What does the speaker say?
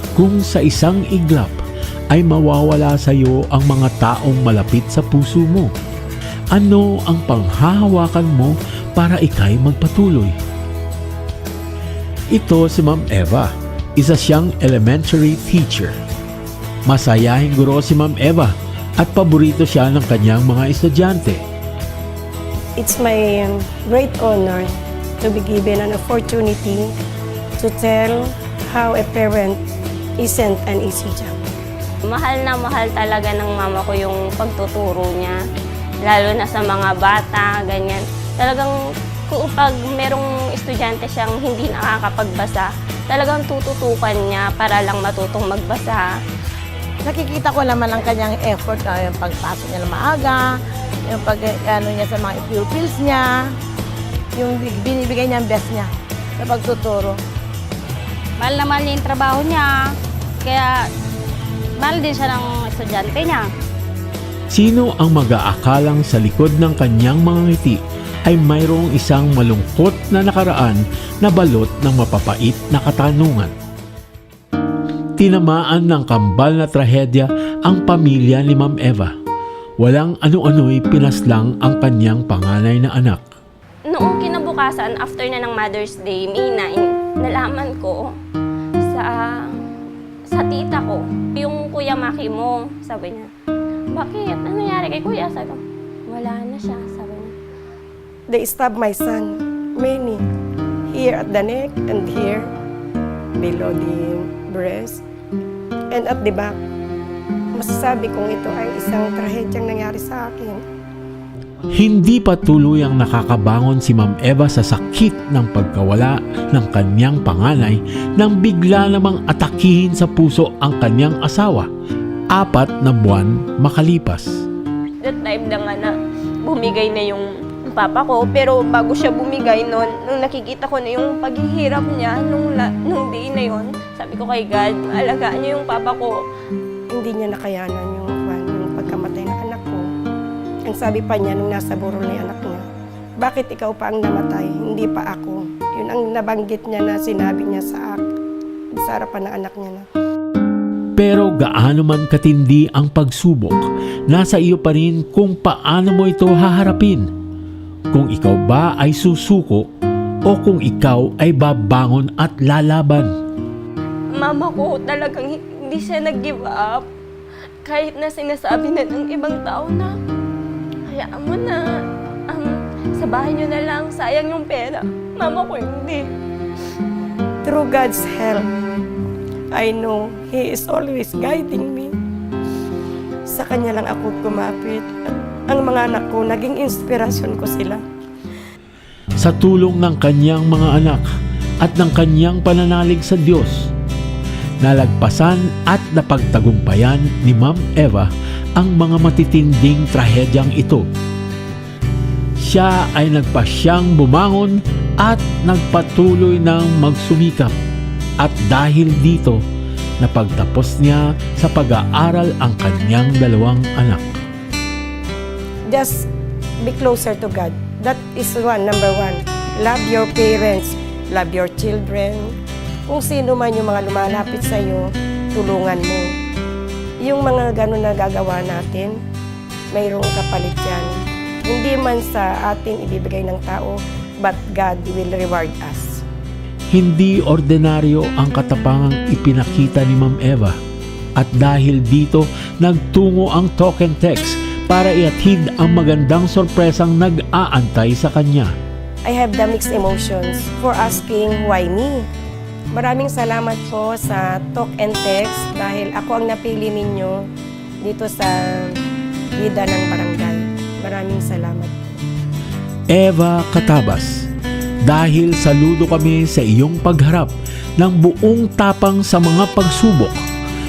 kung sa isang iglap ay mawawala sa iyo ang mga taong malapit sa puso mo? Ano ang panghahawakan mo para ikay magpatuloy? Ito si Ma'am Eva, isa siyang elementary teacher. Masayahing guro si Ma'am Eva at paborito siya ng kanyang mga estudyante. It's my great honor to be given an opportunity to tell how a parent isn't an easy job. Mahal na mahal talaga ng mama ko yung pagtuturo niya. Lalo na sa mga bata, ganyan. Talagang kung pag merong estudyante siyang hindi nakakapagbasa, talagang tututukan niya para lang matutong magbasa. Nakikita ko naman ang kanyang effort, ah, yung pagpasok niya na maaga, yung pag ano niya sa mga pupils niya, yung binibigay niya ang best niya sa pagtuturo. Mahal na mahal niya yung trabaho niya. Kaya mahal din siya ng estudyante niya. Sino ang mag-aakalang sa likod ng kanyang mga ngiti ay mayroong isang malungkot na nakaraan na balot ng mapapait na katanungan. Tinamaan ng kambal na trahedya ang pamilya ni Ma'am Eva. Walang ano-ano'y pinaslang ang kanyang panganay na anak. Noong kinabukasan, after na ng Mother's Day, May 9, nalaman ko sa sa tita ko, yung Kuya Maki mo, sabi niya, bakit? Ano nangyari kay Kuya? Sabi ko, wala na siya, sabi niya. They stabbed my son, many, here at the neck and here, below the breast, and at the back. Masasabi kong ito ay isang trahedyang nangyari sa akin. Hindi pa tuluyang nakakabangon si Ma'am Eva sa sakit ng pagkawala ng kanyang panganay nang bigla namang atakihin sa puso ang kanyang asawa. Apat na buwan makalipas. That time na nga na bumigay na yung papa ko. Pero bago siya bumigay nun, nung nakikita ko na yung paghihirap niya nung, la, nung day na yun, sabi ko kay God, alagaan niyo yung papa ko. Hindi niya nakayanan yung Ang sabi pa niya nung nasa burol ni anak niya, bakit ikaw pa ang namatay, hindi pa ako? Yun ang nabanggit niya na sinabi niya sa ak sa harapan ng anak niya na. Pero gaano man katindi ang pagsubok, nasa iyo pa rin kung paano mo ito haharapin. Kung ikaw ba ay susuko o kung ikaw ay babangon at lalaban. Mama ko talagang hindi siya nag-give up. Kahit na sinasabi na ng ibang tao na, hayaan mo na, um, sa bahay niyo na lang, sayang yung pera. Mama ko hindi. Through God's help, I know He is always guiding me. Sa Kanya lang ako kumapit. Ang mga anak ko, naging inspirasyon ko sila. Sa tulong ng kanyang mga anak at ng kanyang pananalig sa Diyos, nalagpasan at napagtagumpayan ni Ma'am Eva ang mga matitinding trahedyang ito. Siya ay nagpasyang bumangon at nagpatuloy ng magsumikap at dahil dito napagtapos niya sa pag-aaral ang kanyang dalawang anak. Just be closer to God. That is one, number one. Love your parents, love your children. Kung sino man yung mga lumalapit sa iyo, tulungan mo. Yung mga ganun na gagawa natin, mayroong kapalit yan. Hindi man sa ating ibibigay ng tao, but God will reward us. Hindi ordinaryo ang katapangang ipinakita ni Ma'am Eva. At dahil dito, nagtungo ang token text para iatid ang magandang sorpresang nag-aantay sa kanya. I have the mixed emotions for asking why me. Maraming salamat po sa Talk and Text dahil ako ang napili ninyo dito sa Gida ng Barangay. Maraming salamat. Eva Katabas, dahil saludo kami sa iyong pagharap ng buong tapang sa mga pagsubok.